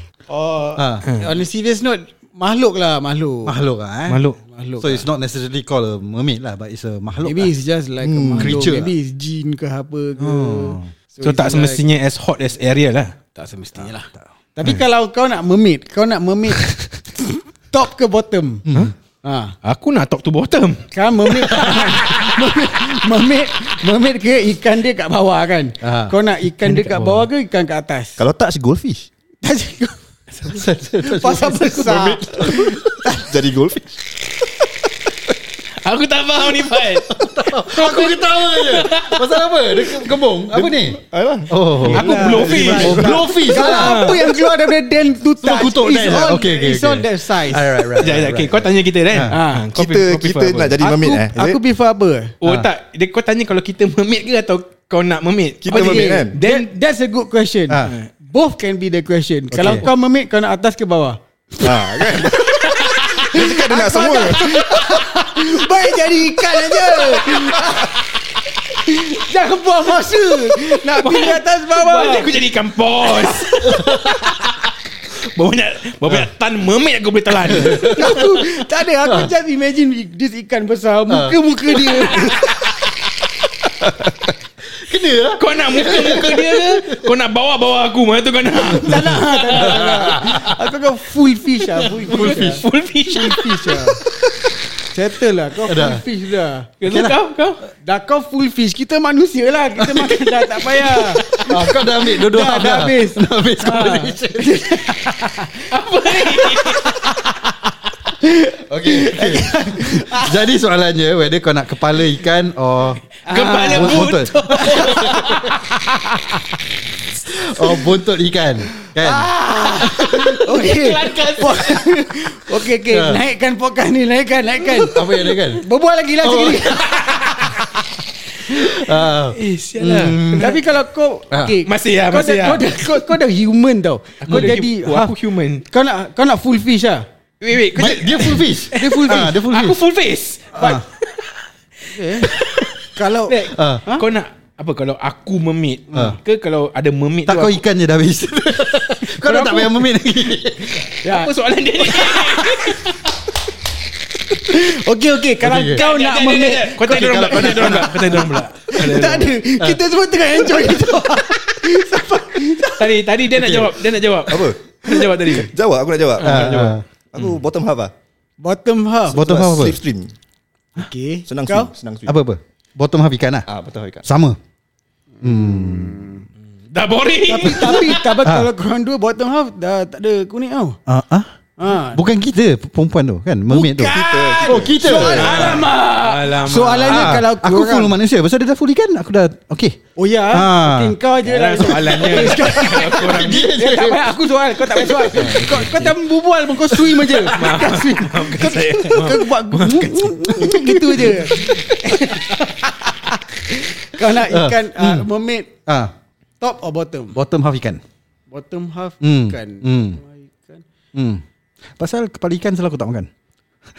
Ah, On a serious note Makhluk lah makhluk Makhluk lah eh Makhluk. Makhluk ah. So it's not necessarily called a mermaid lah But it's a makhluk Maybe lah it's just like a makhluk. creature Maybe it's jin ke apa ke it's So, tak like- semestinya as hot as Ariel lah Hmm. Tak semestinya lah Tapi kalau kau nak mermaid Kau nak mermaid Top ke bottom Hmm. ha. Aku nak top to bottom Kan mermaid Mermaid Mermaid ke ikan dia kat bawah kan Ah. Kau nak ikan dia kat bawah ke Ikan kat atas Kalau touch goldfish. Tak cukup Pasal besar Jadi goldfish. Aku tak faham ni Fad Aku ketawa je Pasal apa? Dia ke- kembung? Apa ni? Oh Aku blowfish Oh, blowfish Kalau lah apa yang keluar daripada den tu Semua touch kutuk It's Dan lah. all, Okay, okay, it's all okay. that size Ah. Alright, Ah, right, right, Sekejap, sekejap. Okay, kau tanya kita kan? Ha. Ha, kau prefer- Kita kau prefer kita apa? nak jadi mermaid eh. Aku, aku prefer apa Oh tak, dia, kau tanya kalau kita mermaid ke atau kau nak mermaid? Kita mermaid kan? Then That's a good question Ah. Both can be the question Kalau kau mermaid Kau nak atas ke bawah Ha kan. Dia cakap dia nak semua. Baik jadi ikan aja Jangan buang masa Nak pilih atas bawah Balik aku jadi ikan pos. Berapa banyak, berapa banyak tan mermaid aku boleh telan? Aku tak ada Aku just imagine This ikan besar Muka-muka dia Kena lah kau nak muka-muka dia ke? Kau nak bawa-bawa aku? Mana tu kau nak? Tak nak tak nak, tak nak. Aku kau full fish lah Full, full fish Full fish. Full fish lah Settle lah Kau full Dah. fish dah lah. Kau kau, kau? Dah kau full fish Kita manusia lah Kita makan dah tak payah Ah, Kau dah ambil dua-dua Dah, half dah habis. Ah. Dah habis conversation Apa ni? Okay, okay. Jadi soalannya Whether kau nak kepala ikan Or Kepala Ah, buntut. Or Oh, buntut ikan Kan Okay Kelakar. Okay okay Ah. Naikkan podcast ni Naikkan naikkan Apa yang dia kan Berbual lagi lah oh. Oh. Ah, Eh, sial lah. Tapi kalau kau Ah. okay, Masih lah, kau dah, masih lah. kau, dah, kau, kau dah human tau Kau dah jadi hu- aku human. Kau nak kau nak full fish lah Wait, wait. Kau But Dia full fish Dia full fish. Ah, Dia full Aku fish full face. Ah. Kalau Dek, Ah. ha? kau nak apa kalau aku mermaid Ah. ke kalau ada mermaid Tak tu kau aku, ikan je dah habis Kau dah Kalau tak aku- payah memin lagi ya. apa soalan dia ni? Okay okay Kalau Okay, okay. kau nak mermaid. mermaid Kau tanya orang pula, kau tanya orang pula, kau tanya orang pula. Tak ada Kita semua tengah enjoy itu Tadi tadi dia nak jawab, dia nak jawab. Apa? Dia nak jawab tadi. Jawab aku nak jawab. Ah, ah. Aku bottom half lah Bottom half Bottom half apa? Slip stream Okay Senang Kau swim Senang swim Apa-apa Bottom half ikan lah Ah betul Haikal. Sama Dah boring. Tapi Eh, tapi tapi Ah. kalau korang dua bottom half dah tak ada kuning tau. Ah, ah? Ha. Bukan kita Perempuan tu kan Mermaid tu Kita, kita. Oh kita Alamak. Soalannya Ah, kalau Aku korang- full manusia Pasal dia dah full ikan Aku dah Okay Oh ya Ha. ah. Okay, kau je lah soalannya. Korang Ya, tak payah aku soal Kau tak payah soal Eh, Kau, kau tak berbual pun Kau swim je Kau swim Kau, kau buat Gitu je Kau nak Ah. ikan uh, Mermaid Ah, Top or bottom Bottom half ikan Bottom half Hmm. ikan Hmm. Ikan. hmm. Pasal kepala ikan selalu aku tak makan